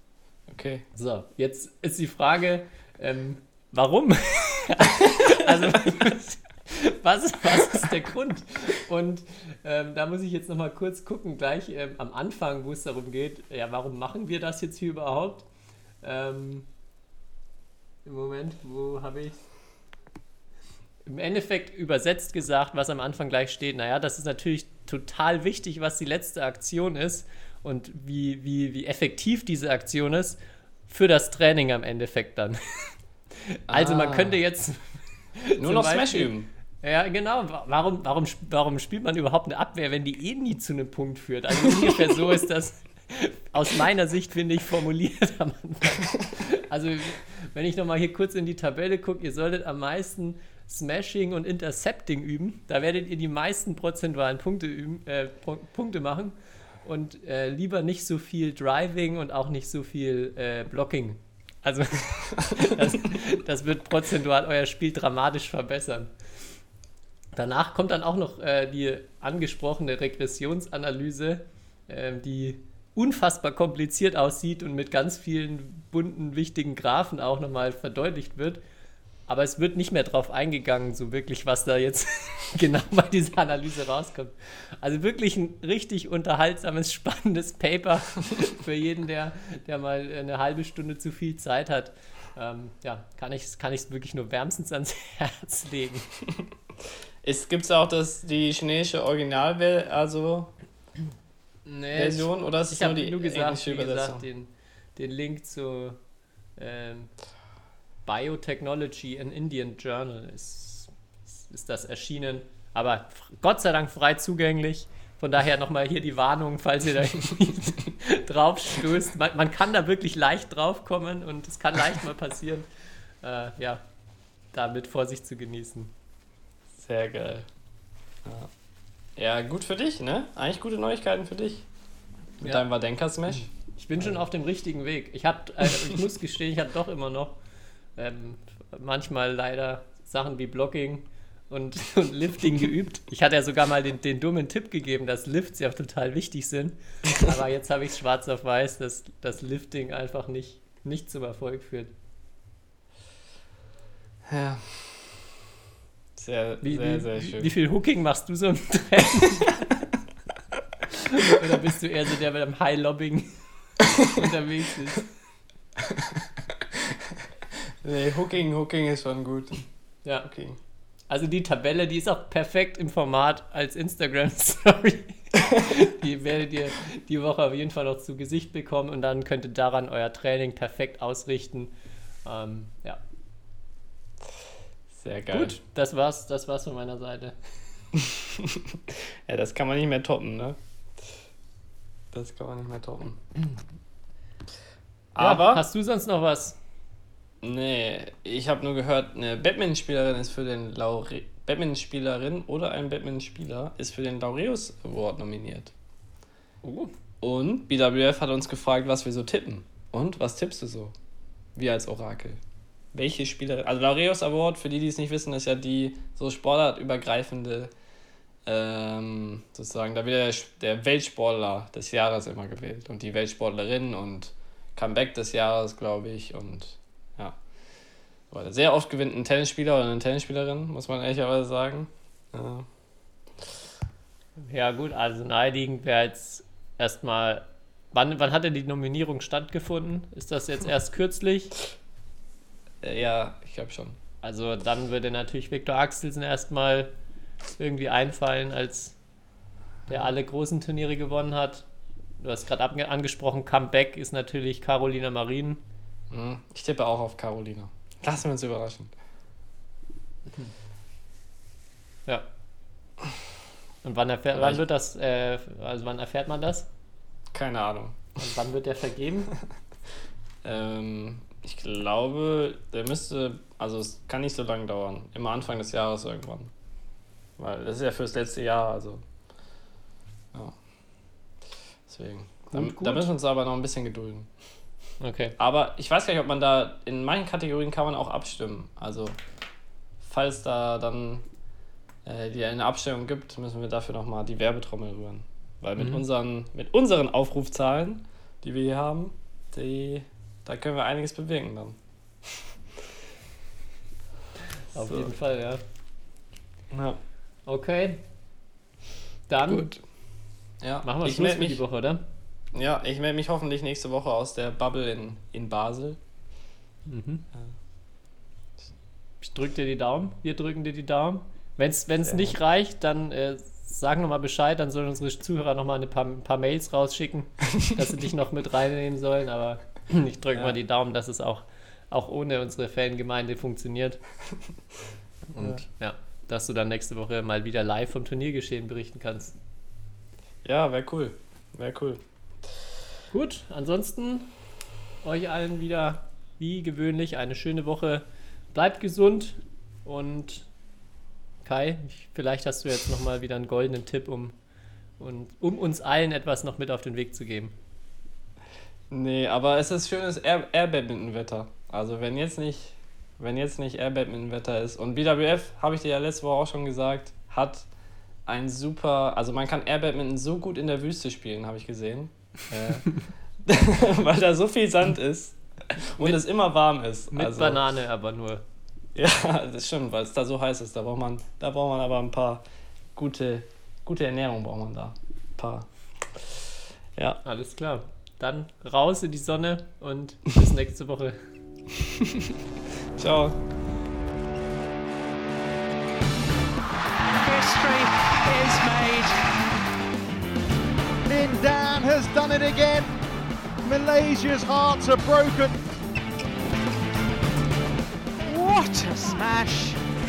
Okay. So, jetzt ist die Frage, ähm, warum? also, was, was ist der Grund? Und ähm, da muss ich jetzt nochmal kurz gucken, gleich ähm, am Anfang, wo es darum geht, ja, warum machen wir das jetzt hier überhaupt? Ähm, Im Moment, wo habe ich im Endeffekt übersetzt gesagt, was am Anfang gleich steht, naja, das ist natürlich total wichtig, was die letzte Aktion ist und wie, wie, wie effektiv diese Aktion ist für das Training am Endeffekt dann. Also man Ah. könnte jetzt Nur noch Smash Beispiel- üben. Ja, genau. Wa- Warum, warum, warum spielt man überhaupt eine Abwehr, wenn die eh nie zu einem Punkt führt? Also ungefähr so ist das aus meiner Sicht, finde ich, formuliert am Anfang. Also, wenn ich nochmal hier kurz in die Tabelle gucke, ihr solltet am meisten Smashing und Intercepting üben. Da werdet ihr die meisten prozentualen Punkte, üben, äh, Pu- Punkte machen. Und äh, lieber nicht so viel Driving und auch nicht so viel äh, Blocking. Also, das, das wird prozentual euer Spiel dramatisch verbessern. Danach kommt dann auch noch äh, die angesprochene Regressionsanalyse, ähm, die unfassbar kompliziert aussieht und mit ganz vielen bunten, wichtigen Graphen auch nochmal verdeutlicht wird. Aber es wird nicht mehr drauf eingegangen, so wirklich, was da jetzt genau bei dieser Analyse rauskommt. Also wirklich ein richtig unterhaltsames, spannendes Paper für jeden, der, der mal eine halbe Stunde zu viel Zeit hat. Ähm, ja, kann ich es kann wirklich nur wärmstens ans Herz legen. Es gibt auch das, die chinesische Originalversion, also Nee, Version, oder ist es nur die nur gesagt, englische wie gesagt, Übersetzung? den, den Link zu ähm, Biotechnology in Indian Journal ist, ist das erschienen. Aber Gott sei Dank frei zugänglich. Von daher nochmal hier die Warnung, falls ihr da drauf stößt. Man, man kann da wirklich leicht draufkommen und es kann leicht mal passieren. Äh, ja, da mit Vorsicht zu genießen. Sehr geil. Ja, gut für dich, ne? Eigentlich gute Neuigkeiten für dich. Mit Ja. deinem Wadenka-Smash. Ich bin schon auf dem richtigen Weg. Ich, hab, äh, ich muss gestehen, ich hatte doch immer noch ähm, manchmal leider Sachen wie Blocking und, und Lifting geübt. Ich hatte ja sogar mal den, den dummen Tipp gegeben, dass Lifts ja total wichtig sind. Aber jetzt habe ich es schwarz auf weiß, dass das Lifting einfach nicht, nicht zum Erfolg führt. Ja. Sehr, Wie, sehr, wie, sehr wie, schön. wie viel Hooking machst du so im Training? Oder bist du eher so der, der beim High-Lobbing unterwegs ist? Nee, Hooking, Hooking ist schon gut. Ja. Hooking. Also die Tabelle, die ist auch perfekt im Format als Instagram-Story. die werdet ihr die Woche auf jeden Fall noch zu Gesicht bekommen und dann könnt ihr daran euer Training perfekt ausrichten. Ähm, ja, Sehr geil. gut, das war's, das war's von meiner Seite. Ja, das kann man nicht mehr toppen, ne? Das kann man nicht mehr toppen. Ja, Aber, hast du sonst noch was? nee, ich habe nur gehört, eine Batman-Spielerin ist für den Laure Batman-Spielerin oder ein Batman-Spieler ist für den Laureus Award nominiert. Oh, Und BWF hat uns gefragt, was wir so tippen. Und was tippst du so? Wir als Orakel. Welche Spielerin? Also Laureus Award, für die, die es nicht wissen, ist ja die so sportartübergreifende, ähm, sozusagen, da wird der, der Weltsportler des Jahres immer gewählt. Und die Weltsportlerin und Comeback des Jahres, glaube ich. Und ja. Aber Sehr oft gewinnt ein Tennisspieler oder eine Tennisspielerin, muss man ehrlicherweise sagen. Ja. ja gut, also naheliegend wäre jetzt erstmal, wann, wann hat denn die Nominierung stattgefunden? Ist das jetzt erst kürzlich? Äh, ja, ich glaube schon. Also dann würde natürlich Viktor Axelsen erstmal irgendwie einfallen, als der alle großen Turniere gewonnen hat. Du hast gerade ange- angesprochen, Comeback ist natürlich Carolina Marin. Mhm. Ich tippe auch auf Carolina. Lassen wir uns überraschen. Ja. Und wann, erfährt, wann wird das, äh, also wann erfährt man das? Keine Ahnung. Und wann wird der vergeben? Ähm, ich glaube, der müsste, also es kann nicht so lange dauern. Immer Anfang des Jahres irgendwann. Weil das ist ja fürs letzte Jahr, also. Ja. Deswegen. Da, Gut, gut. da müssen wir uns aber noch ein bisschen gedulden. Okay. Aber ich weiß gar nicht, ob man da, in manchen Kategorien kann man auch abstimmen. Also, falls da dann äh, die eine Abstimmung gibt, müssen wir dafür nochmal die Werbetrommel rühren. Weil mit, Mhm. unseren, mit unseren Aufrufzahlen, die wir hier haben, die, da können wir einiges bewirken dann. Auf So. jeden Fall, ja. Ja, Okay. Dann gut. Ja, machen wir ich Schluss für die Woche, oder? ja, ich melde mich hoffentlich nächste Woche aus der Bubble in, in Basel. Mhm. Ich drücke dir die Daumen. Wir drücken dir die Daumen. Wenn es nicht reicht, dann äh, sag nochmal Bescheid. Dann sollen unsere Zuhörer nochmal ein paar, ein paar Mails rausschicken, dass sie dich noch mit reinnehmen sollen. Aber ich drücke Ja. mal die Daumen, dass es auch, auch ohne unsere Fangemeinde funktioniert. Und ja. dass du dann nächste Woche mal wieder live vom Turniergeschehen berichten kannst. Ja, wäre cool. Wäre cool. Gut, ansonsten euch allen wieder wie gewöhnlich eine schöne Woche. Bleibt gesund und Kai, ich, vielleicht hast du jetzt nochmal wieder einen goldenen Tipp, um, und, um uns allen etwas noch mit auf den Weg zu geben. Nee, aber es ist schönes Air, Air-Badminton-Wetter. Also wenn jetzt nicht, wenn jetzt nicht Air-Badminton-Wetter ist. Und BWF, habe ich dir ja letzte Woche auch schon gesagt, hat ein super, also man kann Air-Badminton so gut in der Wüste spielen, habe ich gesehen. Äh, weil da so viel Sand ist und es immer warm ist. Mit also, Banane aber nur. Ja, das stimmt, weil es da so heiß ist. Da braucht man, da braucht man aber ein paar gute, gute Ernährung braucht man da. Ein paar. Ja. Alles klar. Dann raus in die Sonne und bis nächste Woche. Ciao. History is made. Lin Dan has done it again. Malaysia's hearts are broken. What a smash!